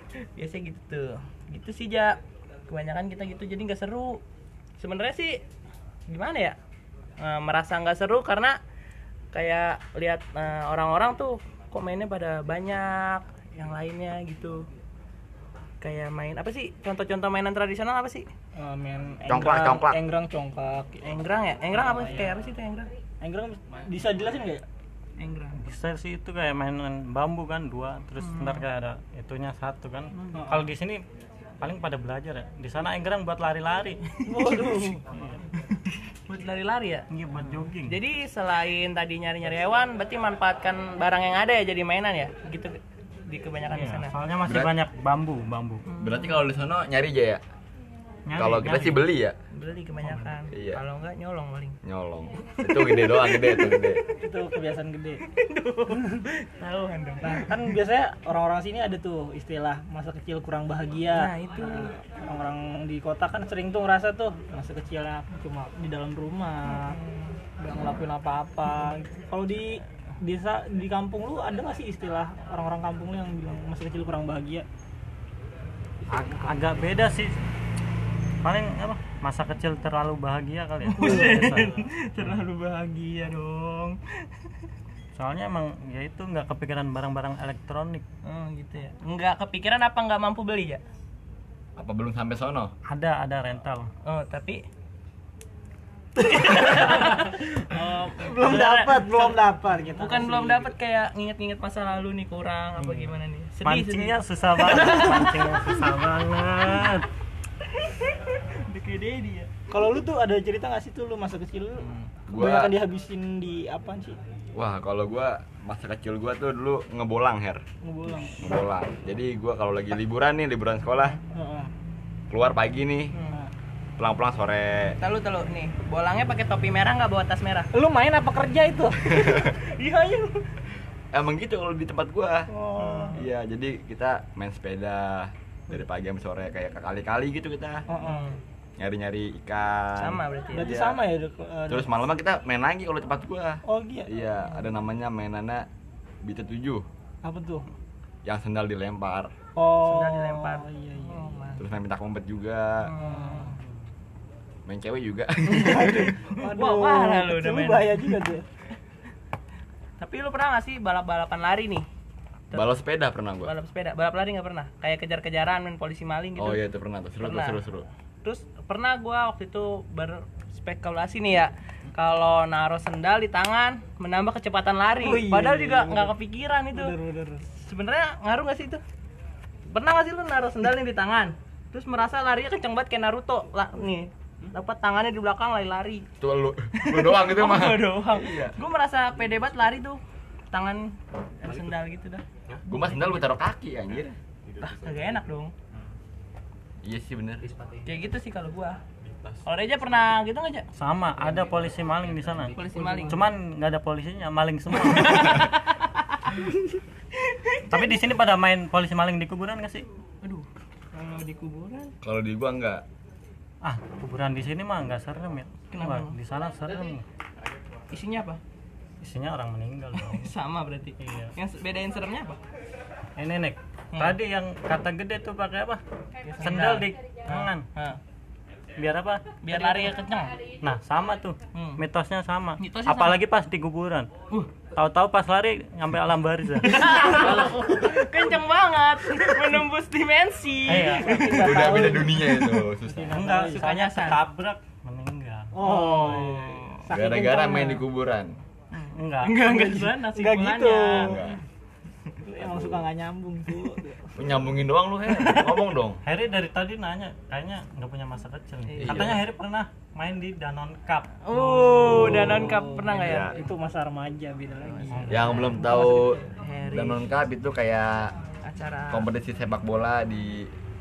Biasa gitu tuh. Gitu sih, Ja. Kebanyakan kita gitu jadi nggak seru. Sebenarnya sih gimana ya? Eh, merasa nggak seru karena kayak lihat eh, orang-orang tuh kok mainnya pada banyak yang lainnya gitu. Kayak main apa sih? Contoh-contoh mainan tradisional apa sih? Eh, main Congklak, enggrang- congklak. enggrang congklak Enggrang ya? Enggrang apa sih? Kayak apa sih itu enggrang? enggrang bisa jelasin nggak ya? Enggrang. Bisa sih itu Hmm. kayak mainan bambu kan dua, terus ntar kayak ada itunya satu kan. Kalau di sini paling pada belajar ya di sana enggerang buat lari-lari Waduh. buat lari-lari ya iya buat jogging jadi selain tadi nyari-nyari hewan berarti manfaatkan barang yang ada ya jadi mainan ya gitu di kebanyakan di Iya, sana soalnya masih Berat. banyak bambu bambu Berarti kalau di sono nyari aja ya. Nyari, Kalau kita nyari. sih beli ya, beli kebanyakan Iya. kalau enggak nyolong paling nyolong. Itu gede doang, gede itu gede. itu kebiasaan gede. tahu dong Nah, kan biasanya orang-orang sini ada tuh istilah masa kecil kurang bahagia. Nah, itu. orang-orang di kota kan sering tuh ngerasa tuh masa kecilnya cuma di dalam rumah, Hmm. nggak ngelakuin apa-apa. Kalau di desa di kampung lu ada nggak sih istilah orang-orang kampung lu yang bilang masa kecil kurang bahagia? Ag- agak beda sih paling apa masa kecil terlalu bahagia kali ya Iya, terlalu bahagia dong soalnya emang ya itu nggak kepikiran barang-barang elektronik oh gitu ya nggak kepikiran apa nggak mampu beli ya Apa belum sampai sono? ada ada rental oh tapi Belum dapat, belum dapat gitu. bukan belum dapat kayak nginget-nginget masa lalu nih kurang Iya. apa gimana nih sedih pancingnya susah banget pancingnya susah banget sedih. Kayak Dedi ya Kalau lu tuh ada cerita nggak sih tuh lu masa kecil lu? Hmm. Gua- Kebanyakan dihabisin di apaan sih? Wah, kalau gua masa kecil gua tuh dulu ngebolang, Her. Ngebolang. Ngebolang. Jadi gua kalau lagi liburan nih, liburan sekolah, Heeh. keluar pagi nih, Nah. pulang-pulang sore. Tahu tahu nih, bolangnya pakai topi merah nggak bawa tas merah? Lu main apa kerja itu? Iya iya. Hmm. Emang gitu kalau di tempat gua. Oh. Iya, jadi kita main sepeda dari pagi sampai sore kayak ke kali-kali gitu kita Heeh. nyari-nyari ikan. Sama berarti ya? Berarti Iya. sama ya. Dok? Eh, Terus malamnya kita main lagi kalau di tempat gua. Oh iya. Iya, ada namanya mainannya Bita 7 Apa tuh? yang sendal dilempar. Oh. Sendal dilempar. Iya iya. Oh, mas. Terus main petak umpet juga, Hmm. Hmm. main cewek juga. Wah, Waduh, parah lu udah kecil lu main. bahaya juga tuh. Tapi lu pernah nggak sih balap-balapan lari nih? Balap sepeda pernah gua. Balap sepeda, balap lari nggak pernah? Kayak kejar-kejaran, main polisi maling gitu. Oh iya itu pernah tuh, seru tuh, Pernah. seru seru. Terus pernah gua waktu itu berspekulasi nih ya, kalau naruh sendal di tangan menambah kecepatan lari. Oh, iya, Padahal iya, juga iya, nggak bener. kepikiran itu. Bener bener. Sebenarnya ngaruh nggak sih itu? Pernah nggak sih lu naruh sendal nih di tangan? Terus merasa larinya kenceng banget kayak Naruto lah nih. Dapat tangannya di belakang lari-lari. Itu lu, lu doang itu mah. Oh, Gua doang. Iya. Gue merasa pede banget lari tuh tangan yang sendal gitu dah. Gua mah sendal gua taruh kaki anjir. Ah, kagak enak dong. Iya sih bener. Kayak gitu sih kalau gua. Kalau Reja pernah gitu nggak, Cak? sama ada polisi maling di sana Polisi maling. cuman nggak ada polisinya maling semua tapi di sini pada main polisi maling di kuburan nggak sih Aduh, kalau di kuburan Kalau di gua enggak. ah kuburan di sini mah nggak serem ya Kenapa? Wah, di sana serem isinya apa? isinya orang meninggal dong. Sama berarti. Iya. Yang se- bedain seremnya apa? eh nenek Hmm. tadi yang kata gede tuh pakai apa sendal di tangan Hah. biar apa Biar larinya kenceng. nah sama tuh Hmm. mitosnya sama Mitosnya sama. apalagi pas di kuburan Uh, tahu-tahu pas lari nyampe alam barzah kenceng banget, menembus dimensi. iya Udah beda dunia itu, Iya, susah. enggak sukanya Kepanyasan. setabrak meninggal Hmm. Oh. saking Gara-gara kencangnya. main di kuburan. enggak Enggak, enggak gimana sih Enggak gitu. Enggak. Lu emang suka nggak nyambung tuh. Lu Nyambungin doang lu, Her. Ngomong dong. Harry dari tadi nanya kayaknya nggak punya masa kecil nih. Iya. katanya Harry pernah main di Danon Cup Uh, dan non cup pernah nggak ya? Iya. itu masa remaja beda lagi. Yang belum tahu Harry. dan lengkap itu kayak Acara. kompetisi sepak bola di